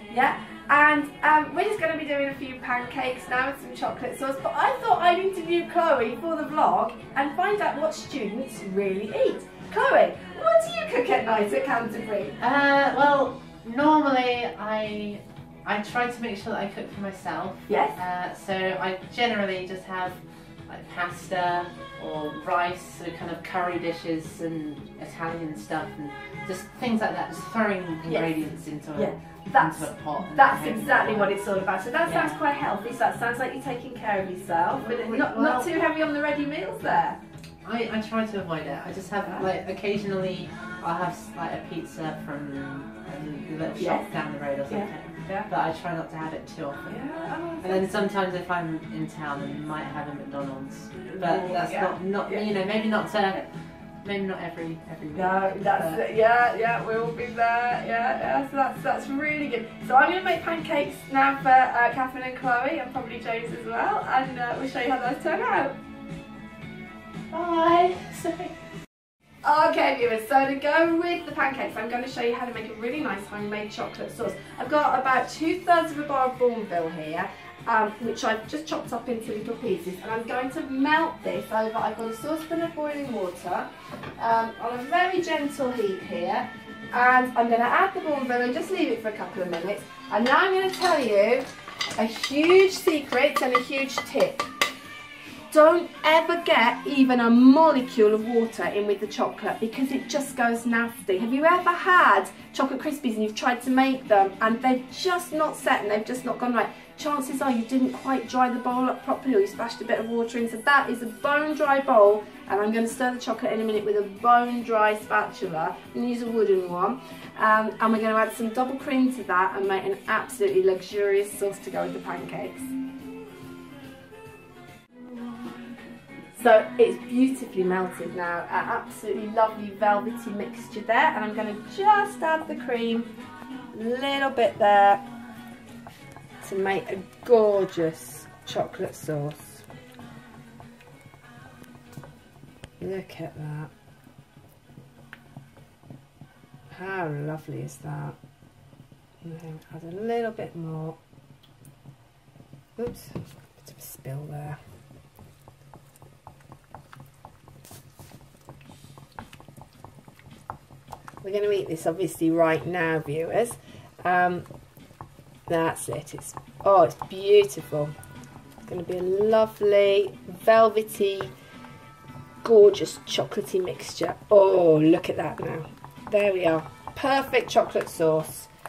Yeah. And um, we're just going to be doing a few pancakes now with some chocolate sauce. But I thought I'd interview Chloe for the vlog and find out what students really eat. Chloe, what do you cook at night at Canterbury? Uh, well, normally I I try to make sure that I cook for myself. Yes. Uh, so I generally just have like pasta or rice, so kind of curry dishes and Italian stuff and just things like that. Just throwing ingredients into a Yeah, that's into a pot. that's exactly what it's all about. So that Yeah. sounds quite healthy. So that sounds like you're taking care of yourself, but Well, not well- not too heavy on the ready meals there. I, I try to avoid it. I just have Yeah. like occasionally I'll have like a pizza from a little shop down the road or something. Yeah. But I try not to have it too often. Yeah. And then sometimes if I'm in town, I might have a McDonald's. But that's yeah. not not Yeah. you know maybe not uh, maybe not every every week. No, that's but-. Yeah, yeah, we'll be there. Yeah, yeah. So that's that's really good. So I'm going to make pancakes now for uh, Catherine and Chloe, and probably James as well, and uh, we'll show you how those turn out. Bye. Sorry. Okay, viewers. So to go with the pancakes, I'm going to show you how to make a really nice homemade chocolate sauce. I've got about two thirds of a bar of Bournville here. Um, which I've just chopped up into little pieces and I'm going to melt this over, I've got a saucepan of boiling water um, on a very gentle heat here and I'm going to add the Bournville and just leave it for a couple of minutes and now I'm going to tell you a huge secret and a huge tip don't ever get even a molecule of water in with the chocolate because it just goes nasty. Have you ever had chocolate crispies and you've tried to make them and they've just not set and they've just not gone right? Chances are you didn't quite dry the bowl up properly or you splashed a bit of water in. So that is a bone dry bowl and I'm going to stir the chocolate in a minute with a bone dry spatula. I'm going to use a wooden one um, and we're going to add some double cream to that and make an absolutely luxurious sauce to go with the pancakes. So it's beautifully melted now, an absolutely lovely velvety mixture there and I'm going to just add the cream, a little bit there to make a gorgeous chocolate sauce. Look at that. How lovely is that? Add a little bit more. Oops, bit of a spill there. We're going to eat this obviously right now, viewers. Um, that's it. It's oh, it's beautiful. It's going to be a lovely, velvety, gorgeous, chocolatey mixture. Oh, look at that now. There we are. Perfect chocolate sauce